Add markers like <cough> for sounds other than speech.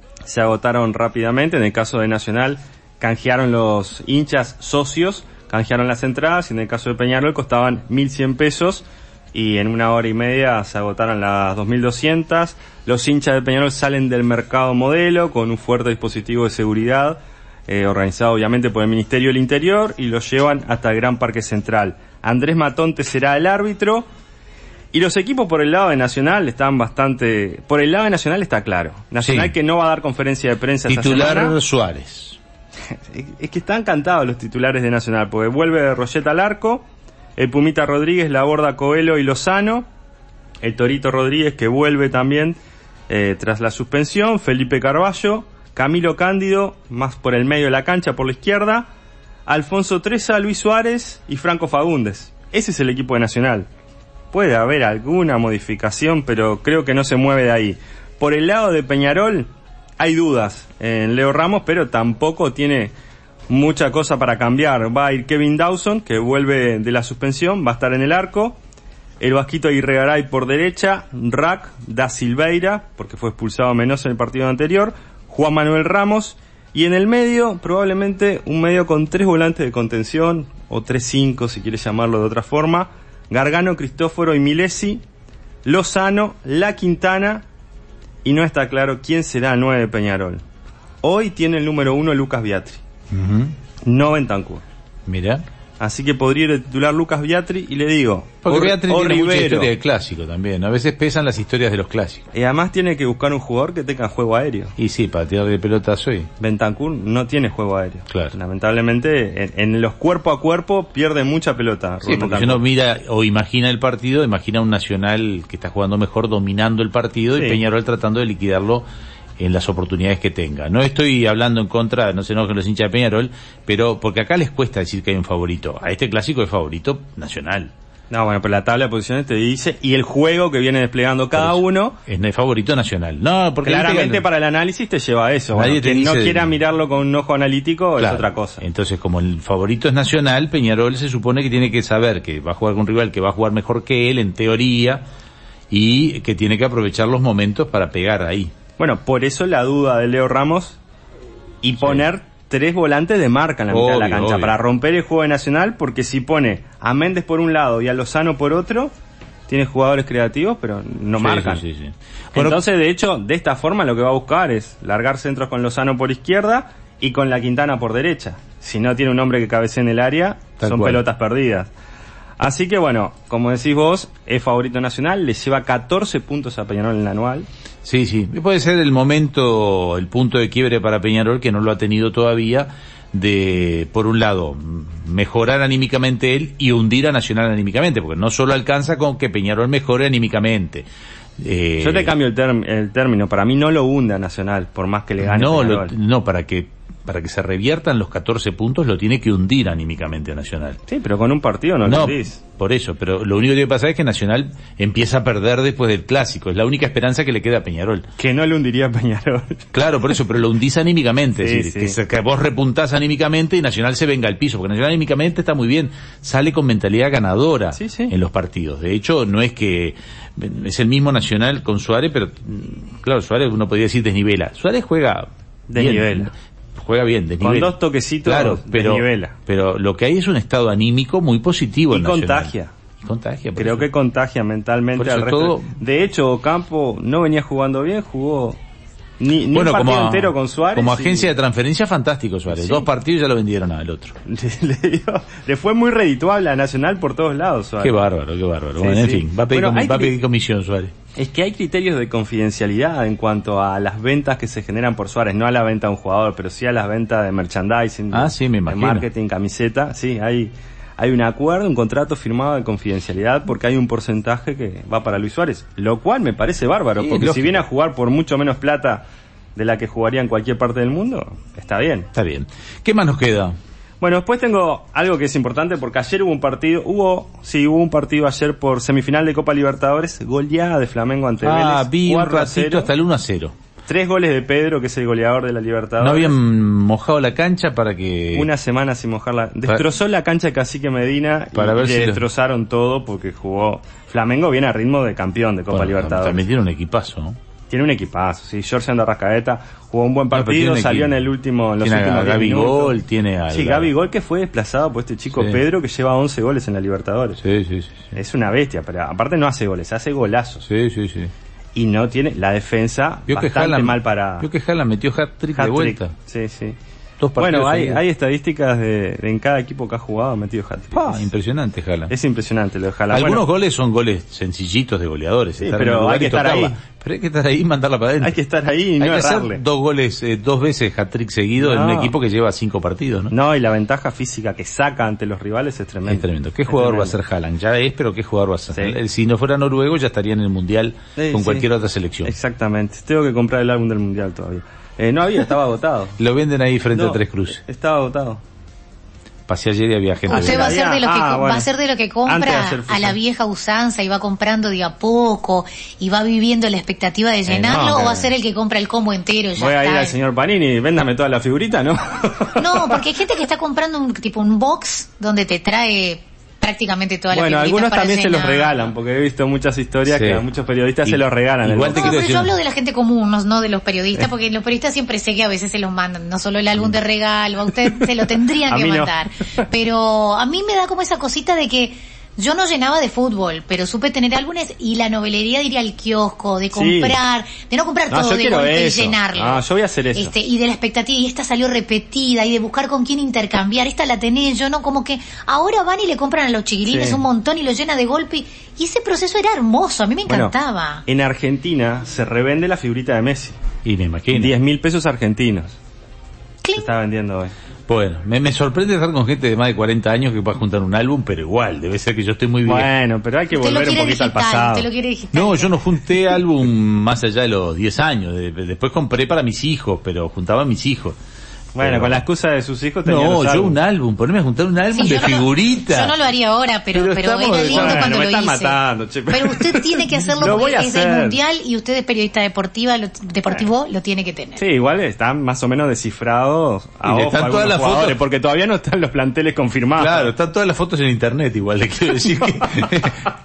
se agotaron rápidamente. En el caso de Nacional, canjearon los hinchas socios, canjearon las entradas y en el caso de Peñarol costaban 1.100 pesos y en una hora y media se agotaron las 2.200. Los hinchas de Peñarol salen del mercado modelo con un fuerte dispositivo de seguridad eh, organizado obviamente por el Ministerio del Interior y los llevan hasta el Gran Parque Central. Andrés Matonte será el árbitro. Y los equipos por el lado de Nacional están bastante... Por el lado de Nacional está claro. Nacional Sí. que no va a dar conferencia de prensa esta semana. Titular Suárez. Es que están cantados los titulares de Nacional, porque vuelve Roget al arco, el Pumita Rodríguez, la borda Coelho y Lozano, el Torito Rodríguez que vuelve también eh, tras la suspensión, Felipe Carballo, Camilo Cándido, más por el medio de la cancha, por la izquierda, Alfonso Treza, Luis Suárez y Franco Fagundes. Ese es el equipo de Nacional. Puede haber alguna modificación, pero creo que no se mueve de ahí. Por el lado de Peñarol, hay dudas en Leo Ramos, pero tampoco tiene mucha cosa para cambiar. Va a ir Kevin Dawson, que vuelve de la suspensión, va a estar en el arco. El Vasquito Irregaray por derecha, Rack, Da Silveira, porque fue expulsado Menos en el partido anterior, Juan Manuel Ramos, y en el medio, probablemente un medio con tres volantes de contención, o tres cinco si quieres llamarlo de otra forma, Gargano, Cristóforo y Milesi, Lozano, La Quintana, y no está claro quién será el 9 de Peñarol. Hoy tiene el número uno Lucas Biatri, no Bentancur. Mira. Así que podría ir el titular Lucas Biatri y le digo, Porque Or- Beatriz o tiene mucha Rivero. historia de clásico también. A veces pesan las historias de los clásicos. Y además tiene que buscar un jugador que tenga juego aéreo. Y sí, para tirar de pelota soy. Bentancur no tiene juego aéreo. Claro. Lamentablemente, en, en los cuerpo a cuerpo pierde mucha pelota. Sí, Rubén porque si uno Bentancur. mira o imagina el partido, imagina un Nacional que está jugando mejor dominando el partido Sí. y Peñarol tratando de liquidarlo en las oportunidades que tenga. No estoy hablando en contra, no se enojen los hinchas de Peñarol, pero porque acá les cuesta decir que hay un favorito. A este clásico es favorito nacional. No, bueno, pero la tabla de posiciones te dice, y el juego que viene desplegando cada Por eso. uno, Es el favorito nacional. No, porque claramente para el análisis te lleva a eso. Nadie Bueno, te quien no dice- quiera mirarlo con un ojo analítico Claro. es otra cosa. Entonces, como el favorito es Nacional, Peñarol se supone que tiene que saber que va a jugar con un rival que va a jugar mejor que él, en teoría, y que tiene que aprovechar los momentos para pegar ahí. Bueno, por eso la duda de Leo Ramos y poner tres volantes de marca en la mitad de la Obvio, cancha obvio. para romper el juego de Nacional, porque si pone a Méndez por un lado y a Lozano por otro, tiene jugadores creativos, pero no Sí, marcan. sí, sí, sí. Bueno, Entonces, de hecho, de esta forma lo que va a buscar es largar centros con Lozano por izquierda y con la Quintana por derecha. Si no tiene un hombre que cabecee en el área, Tal son cual. pelotas perdidas. Así que bueno, como decís vos, es favorito nacional, le lleva 14 puntos a Peñarol en el anual. Sí, sí. Y Puede ser el momento, el punto de quiebre para Peñarol, que no lo ha tenido todavía, de, por un lado, mejorar anímicamente él y hundir a Nacional anímicamente, porque no solo alcanza con que Peñarol mejore anímicamente. Eh, Yo te cambio el, term- el término, para mí no lo hunda Nacional, por más que le gane. No, lo- Peñarol. no, para que, para que se reviertan los 14 puntos lo tiene que hundir anímicamente a Nacional. Sí, pero con un partido no, lo No, decís. por eso, pero lo único que pasa es que Nacional empieza a perder después del clásico, es la única esperanza que le queda a Peñarol. Que no lo hundiría <laughs> a Peñarol. Claro, por eso, pero lo hundís anímicamente. es Sí, decir, sí. que se- Que, vos repuntás anímicamente y Nacional se venga al piso. Porque Nacional anímicamente está muy bien. Sale con mentalidad ganadora Sí, sí. en los partidos. De hecho, no es que... Es el mismo Nacional con Suárez, pero... mm, Claro, Suárez uno podría decir desnivela. Suárez juega... bien, Desnivela. Juega bien, desnivela. dos toquecitos, claro, pero, desnivela. Pero lo que hay es un estado anímico muy positivo Y en Nacional. contagia. Y contagia. por Creo eso. que contagia mentalmente Por eso al resto. todo- De hecho, Ocampo no venía jugando bien, jugó ni, ni un partido a- entero con Suárez. como y- agencia de transferencia, fantástico Suárez. Dos partidos ya lo vendieron al otro. <laughs> le, le dio- le fue muy redituable a Nacional por todos lados, Suárez. Qué bárbaro, qué bárbaro. Sí, bueno, en sí. fin, va a, pedir Bueno, comi- hay va a que- pedir comisión Suárez. Es que hay criterios de confidencialidad en cuanto a las ventas que se generan por Suárez, no a la venta de un jugador, pero sí a las ventas de merchandising, Ah, de- sí, me de imagino. marketing, camiseta, sí, hay hay un acuerdo, un contrato firmado de confidencialidad porque hay un porcentaje que va para Luis Suárez, lo cual me parece bárbaro, Sí, porque si lógico. viene a jugar por mucho menos plata de la que jugaría en cualquier parte del mundo, está bien. Está bien. ¿Qué más nos queda? Bueno, después tengo algo que es importante porque ayer hubo un partido, hubo, sí, hubo un partido ayer por semifinal de Copa Libertadores, goleada de Flamengo ante Ah, Vélez. vi un 4 a 0. ratito hasta el 1 a 0. Tres goles de Pedro, que es el goleador de la No Libertadores. habían mojado la cancha para que... Una semana sin mojarla. Destrozó la cancha de Cacique Medina Para y ver le si lo- destrozaron todo porque jugó. Flamengo viene a ritmo de campeón de Copa Bueno, Libertadores. También tiene un equipazo, ¿no? Tiene un equipazo, sí. Jorge Andarrascaeta jugó un buen pero partido, tiene equipo. salió en el último, en los Tiene a últimos diez Gabigol, minutos. tiene a- Sí, Gabigol que fue desplazado por este chico Sí. Pedro que lleva 11 goles en la Libertadores. Sí, sí, sí. Es una bestia, pero aparte no hace goles, hace golazos. Sí, sí, sí. Y no tiene la defensa Vio que bastante Haaland, mal parada. Vio que Haaland metió hat-trick de Hat-trick. vuelta. Sí, sí. Dos partidos Bueno, hay, seguidos. hay estadísticas de, de en cada equipo que ha jugado ha metido hat-trick. Ah, impresionante Haaland. Es impresionante lo de Haaland. Algunos Bueno, goles son goles sencillitos de goleadores. Sí, estar en pero el lugar hay que y estar tocarla. ahí. Pero hay que estar ahí y mandarla para adentro. hay que estar ahí y no Hay que errarle. hacer dos goles, eh, dos veces hat-trick seguido en un No. equipo que lleva cinco partidos, ¿no? No, y la ventaja física que saca ante los rivales es tremenda. Es tremendo. ¿Qué jugador va a ser Haaland? Ya es, pero ¿qué jugador va a ser? Sí. Eh, Si no fuera noruego ya estaría en el Mundial Sí, con sí. cualquier otra selección. Exactamente. Tengo que comprar el álbum del mundial todavía. Eh, no había, estaba agotado. Lo venden ahí <laughs> frente No, a Tres Cruces. Estaba agotado. Pasé ayer y había gente. Usted va a vendida. ser de lo que, Ah, co- bueno. va a ser de lo que Antes de compra hacer fusión. a la vieja usanza y va comprando de a poco y va viviendo la expectativa de llenarlo Eh, no, o va a no. ser el que compra el combo entero y ya Voy a está. eh. ir al señor Panini, véndame toda la figurita, ¿no? <laughs> No, porque hay gente que está comprando un tipo un box donde te trae prácticamente todas las bueno, figuritas algunos para también se los llenar. regalan, porque he visto muchas historias Sí. que a muchos periodistas Y- se los regalan. el igual te No, quiero box. pero decir- yo hablo de la gente común, no, no de los periodistas, Eh. porque los periodistas siempre sé que a veces se los mandan, no solo el álbum de regalo, a usted <laughs> se lo A tendrían que mí no. mandar. Pero a mí me da como esa cosita de que yo no llenaba de fútbol, pero supe tener álbumes y la novelería de ir al kiosco, de Sí. comprar, de no comprar No, todo, yo de quiero golpe y eso. llenarlo. No, yo voy a hacer eso. Este, y de la expectativa, y esta salió repetida, y de buscar con quién intercambiar, esta la tenés, yo no, como que ahora van y le compran a los chiquilines Sí. un montón y lo llena de golpe, y, y ese proceso era hermoso, a mí me Bueno, eh, encantaba. en Argentina se revende la figurita de Messi. Y me imagino. 10 mil pesos argentinos. Se Cling. está vendiendo hoy. Bueno, me, me sorprende estar con gente de más de 40 años que va a juntar un álbum, pero igual, debe ser que yo estoy muy bien. Bueno, pero hay que Usted lo volver un quiere poquito digital, al pasado. usted lo quiere digital. No, yo no junté álbum más allá de los 10 años. De- después compré para mis hijos, pero juntaba a mis hijos. Bueno, Pero- con la excusa de sus hijos tenía No, los yo un álbumes. álbum, poneme a juntar un álbum Sí, de yo no lo- figuritas. yo no lo haría ahora, pero, Pero pero, estamos- era lindo bueno, cuando me lo están hice. matando, che. Pero usted tiene que <laughs> hacerlo Lo voy porque a es hacer. el mundial y usted es periodista deportiva, lo- deportivo, lo tiene que tener. Sí, igual están más o menos descifrados a Y le ojo están algunos todas las jugadores, fotos. porque todavía no están los planteles confirmados. Claro, están todas las fotos en internet igual, le quiero decir <laughs> que...